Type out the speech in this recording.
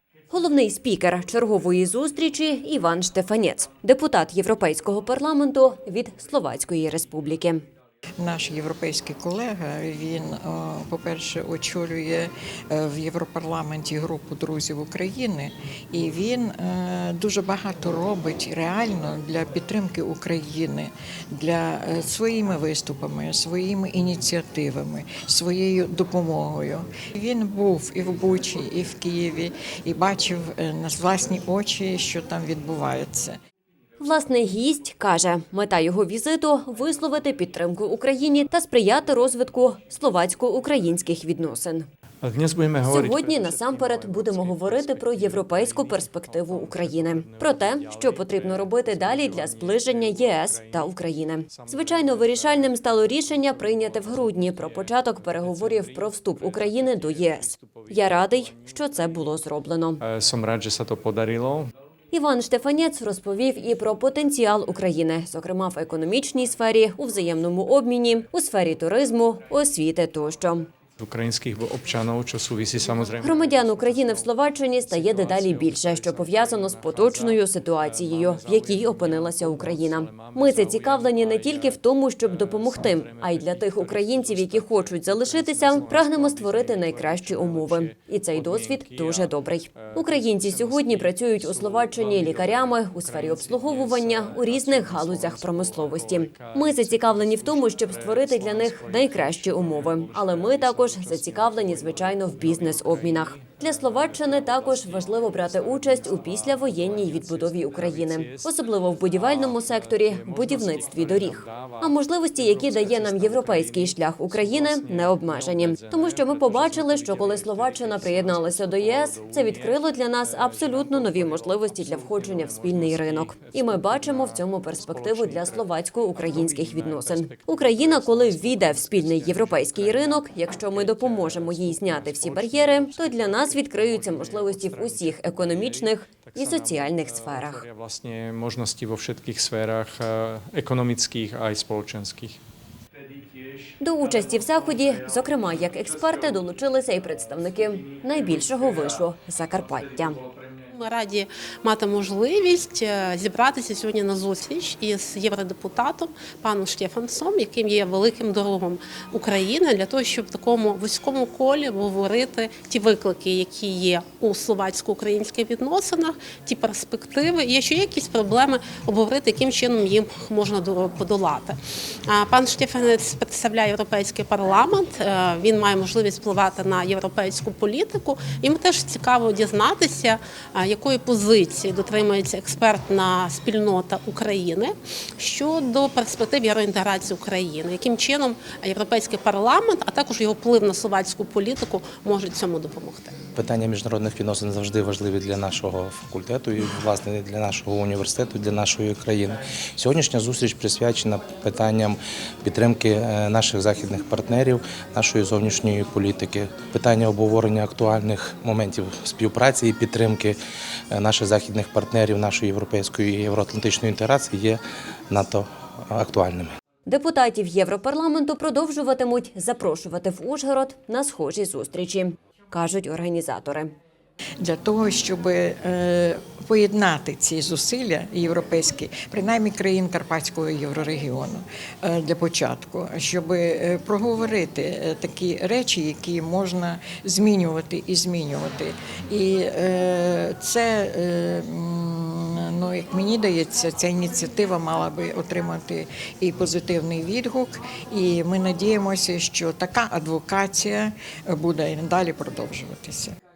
Головний спікер чергової зустрічі Іван Штефанець, депутат Європейського парламенту від Словацької республіки. Наш європейський колега він, е, по-перше, очолює е, в Європарламенті групу друзів України, і він е, дуже багато робить реально для підтримки України, для своїми виступами, своїми ініціативами, своєю допомогою. Він був і в Бучі, і в Києві, і бачив на власні очі, що там відбувається. Власний гість каже, мета його візиту висловити підтримку Україні та сприяти розвитку словацько-українських відносин. Сьогодні насамперед будемо говорити про європейську перспективу України, про те, що потрібно робити далі для зближення ЄС та України. Звичайно, вирішальним стало рішення прийняте в грудні про початок переговорів про вступ України до ЄС. Я радий, що це було зроблено. Е, Som rád, Іван Штефанець розповів і про потенціал України, зокрема в економічній сфері, у взаємному обміні, у сфері туризму, освіти тощо. Українських обчанов, що súvisí samozrejme. Громадян України в Словаччині стає дедалі більше, що пов'язано з поточною ситуацією, в якій опинилася Україна. Ми зацікавлені не тільки в тому, щоб допомогти, а й для тих українців, які хочуть залишитися, прагнемо створити найкращі умови. І цей досвід дуже добрий. Українці сьогодні працюють у Словаччині лікарями у сфері обслуговування у різних галузях промисловості. Ми зацікавлені в тому, щоб створити для них найкращі умови, але ми також зацікавлені, звичайно, в бізнес-обмінах. Для Словаччини також важливо брати участь у післявоєнній відбудові України, особливо в будівельному секторі, будівництві доріг. А можливості, які дає нам європейський шлях України, не обмежені, тому що ми побачили, що коли Словаччина приєдналася до ЄС, це відкрило для нас абсолютно нові можливості для входження в спільний ринок. І ми бачимо в цьому перспективу для словацько-українських відносин. Україна, коли ввійде в спільний європейський ринок, якщо ми допоможемо їй зняти всі бар'єри, то для нас відкриються можливості в усіх економічних і соціальних сферах. Власне можливості во vo сферах економічних, а й a. До участі в заході, зокрема як експерти, долучилися і представники найбільшого вишу Закарпаття. Ми раді мати можливість е, зібратися сьогодні на зустріч із євродепутатом паном Штефансом, яким є великим другом України, для того, щоб в такому вузькому колі говорити ті виклики, які є у словацько-українських відносинах, ті перспективи, і якщо є якісь проблеми, обговорити, яким чином їм можна до- подолати. Пан Штефанець представляє європейський парламент. е, Він має можливість впливати на європейську політику. Йому теж цікаво дізнатися, а, якої позиції дотримується експертна спільнота України щодо перспектив євроінтеграції України, яким чином європейський парламент, а також його вплив на словацьку політику можуть цьому допомогти. Питання міжнародних відносин завжди важливі для нашого факультету і власне для нашого університету, для нашої країни. Сьогоднішня зустріч присвячена питанням підтримки е, наших західних партнерів, нашої зовнішньої політики, питання обговорення актуальних моментів співпраці і підтримки наших західних партнерів, нашої європейської і євроатлантичної інтеграції є надто актуальними. Депутатів Європарламенту продовжуватимуть запрошувати в Ужгород на схожі зустрічі, кажуть організатори. Для того, щоб е, поєднати ці зусилля європейські, принаймні країн Карпатського єврорегіону е, для початку, щоб е, проговорити такі речі, які можна змінювати і змінювати. І це, ну, як мені дається, ця ініціатива мала би отримати і позитивний відгук. І ми надіємося, що така адвокація буде і надалі продовжуватися.